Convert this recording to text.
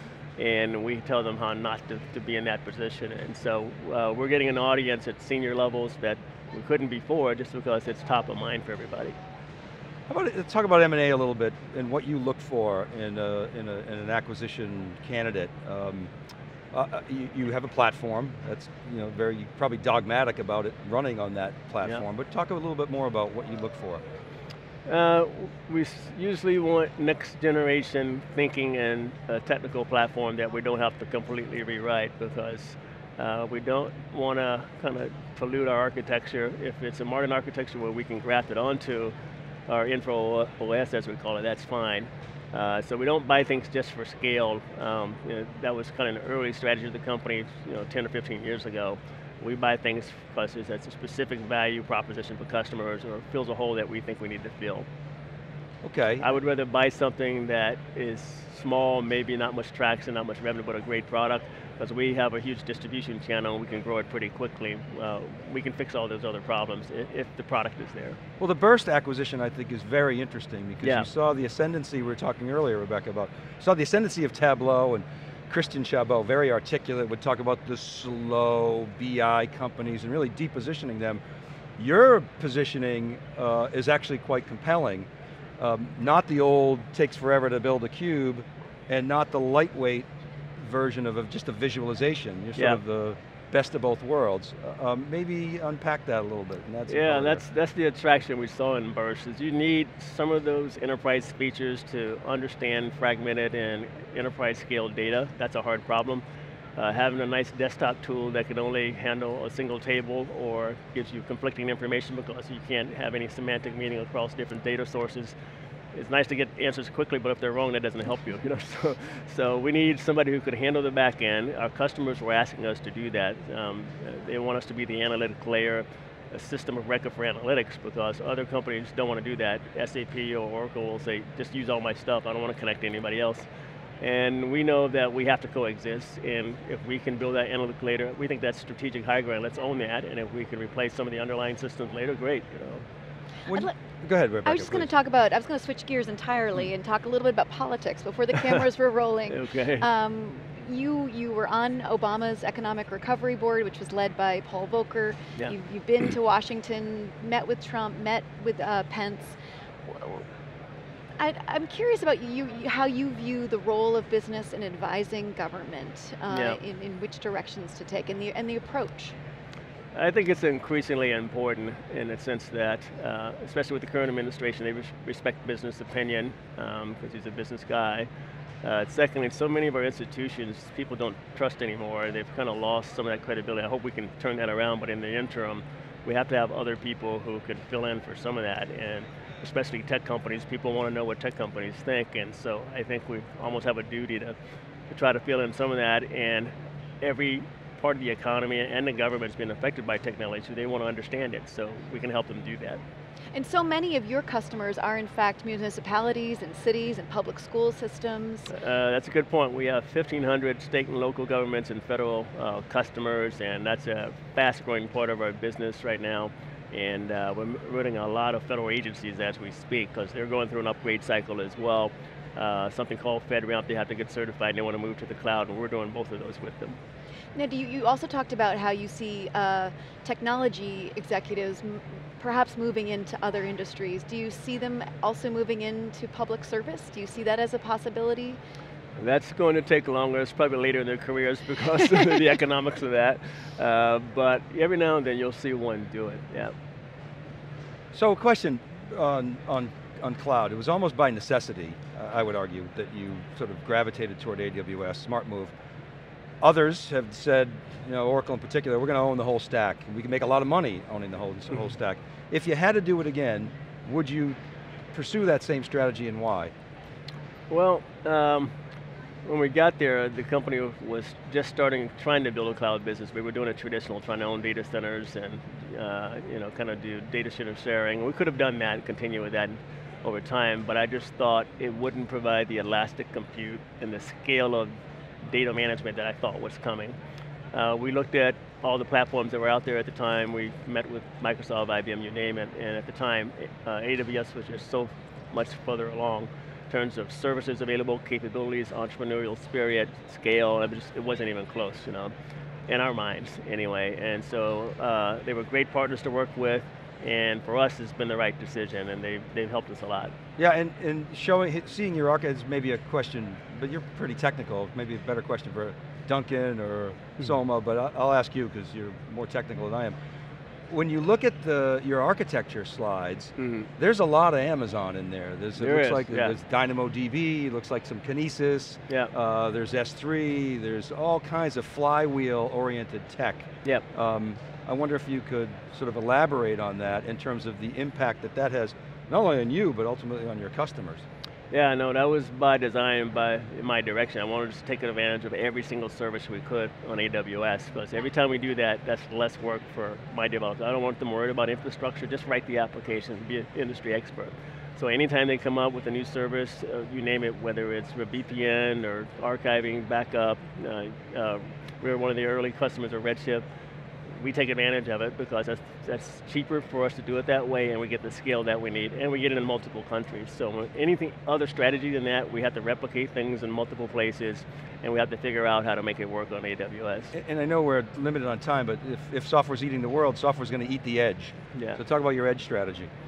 and we tell them how not to, to be in that position. And so uh, we're getting an audience at senior levels that we couldn't before just because it's top of mind for everybody. How about, let's talk about M&A a little bit and what you look for in, a, in, a, in an acquisition candidate. Um, uh, uh, you, you, have a platform that's you know very probably dogmatic about it running on that platform, yeah. but talk a little bit more about what you look for. Uh, we usually want next generation thinking and a technical platform that we don't have to completely rewrite because uh, we don't want to kind of pollute our architecture. If it's a modern architecture where we can graft it onto our Infor OS as we call it, that's fine. Uh, so we don't buy things just for scale. Um, you know, that was kind of an early strategy of the company you know, 10 or 15 years ago. We buy things because that's a specific value proposition for customers or fills a hole that we think we need to fill. Okay. I would rather buy something that is small, maybe not much traction, not much revenue, but a great product, because we have a huge distribution channel, we can grow it pretty quickly. Uh, we can fix all those other problems if, if, the product is there. Well, the Birst acquisition I think is very interesting because yeah. you saw the ascendancy, we were talking earlier, Rebecca, about, saw the ascendancy of Tableau and Christian Chabot, very articulate, would talk about the slow BI companies and really depositioning them. Your positioning uh, is actually quite compelling. Um, not the old, takes forever to build a cube, and not the lightweight version of a, just a visualization. You're sort yeah. of the best of both worlds. Uh, um, maybe unpack that a little bit. And that's yeah, that's that's the attraction we saw in Birst. Is you need some of those enterprise features to understand fragmented and enterprise scale data. That's a hard problem. Uh, having a nice desktop tool that can only handle a single table or gives you conflicting information because you can't have any semantic meaning across different data sources it's nice to get answers quickly, but if they're wrong, that doesn't help you. you know? so, so we need somebody who could handle the back end. Our customers were asking us to do that. Um, they want us to be the analytic layer, a system of record for analytics because other companies don't want to do that. SAP or Oracle will say, just use all my stuff, I don't want to connect to anybody else. And we know that we have to coexist, and if we can build that analytic layer, we think that's strategic high ground, let's own that, and if we can replace some of the underlying systems later, great. You know. Go ahead, Rebecca, I was just going to talk about, I was going to switch gears entirely and talk a little bit about politics before the cameras were rolling. Okay. Um, you, you were on Obama's Economic Recovery Board, which was led by Paul Volcker. Yeah. You've, you've been to Washington, met with Trump, met with uh, Pence. I, am curious about you, how you view the role of business in advising government, uh, yeah. in, in which directions to take, and the, and the approach. I think it's increasingly important in the sense that, uh, especially with the current administration, they res respect business opinion because um, he's a business guy. Uh, secondly, so many of our institutions, people don't trust anymore. They've kind of lost some of that credibility. I hope we can turn that around, but in the interim, we have to have other people who can fill in for some of that. And especially tech companies, people want to know what tech companies think. And so I think we almost have a duty to, to try to fill in some of that. And every part of the economy and the government's been affected by technology, so they want to understand it, so we can help them do that. And so many of your customers are in fact municipalities and cities and public school systems. Uh, that's a good point. We have 1,500 state and local governments and federal uh, customers, and that's a fast growing part of our business right now. And uh, we're running a lot of federal agencies as we speak, because they're going through an upgrade cycle as well. Uh, something called FedRAMP, they have to get certified and they want to move to the cloud, and we're doing both of those with them. Now, you, you, also talked about how you see uh, technology executives perhaps moving into other industries. Do you see them also moving into public service? Do you see that as a possibility? That's going to take longer. It's probably later in their careers because of the economics of that. Uh, but every now and then you'll see one do it, yeah. So a question on, on, on cloud. It was almost by necessity, I would argue, that you sort of gravitated toward AWS, smart move. Others have said, you know, Oracle in particular, we're going to own the whole stack. We can make a lot of money owning the whole, the whole stack. If you had to do it again, would you pursue that same strategy and why? Well, um, when we got there, the company was just starting, trying to build a cloud business. We were doing a traditional, trying to own data centers and, uh, you know, kind of do data center sharing. We could have done that and continue with that over time, but I just thought it wouldn't provide the elastic compute and the scale of data management that I thought was coming. Uh, we looked at all the platforms that were out there at the time. We met with Microsoft, IBM, you name it, and at the time, uh, AWS was just so much further along in terms of services available, capabilities, entrepreneurial spirit, scale, it, just, it wasn't even close, you know, in our minds anyway. And so uh, they were great partners to work with, and for us, it's been the right decision, and they've, they've helped us a lot. Yeah, and, and showing, seeing your arc is maybe a question, but you're pretty technical, maybe a better question for Duncan or mm -hmm. Soma, but I'll ask you because you're more technical than I am. When you look at the your architecture slides, mm -hmm. there's a lot of Amazon in there. There's, there it looks is, like yeah. there's DynamoDB, looks like some Kinesis, yeah. Uh, there's S3, there's all kinds of flywheel-oriented tech. Yep. Um, I wonder if you could sort of elaborate on that in terms of the impact that that has, not only on you, but ultimately on your customers. Yeah, no, that was by design, by my direction. I wanted to take advantage of every single service we could on AWS, because every time we do that, that's less work for my developers. I don't want them worried about infrastructure, just write the application, be an industry expert. So anytime they come up with a new service, uh, you name it, whether it's VPN or archiving, backup, uh, uh, we're one of the early customers of Redshift, we take advantage of it because that's, that's cheaper for us to do it that way and we get the scale that we need and we get it in multiple countries. So anything other strategy than that, we have to replicate things in multiple places and we have to figure out how to make it work on AWS. And I know we're limited on time, but if, if software's eating the world, software's going to eat the edge. Yeah. So talk about your edge strategy.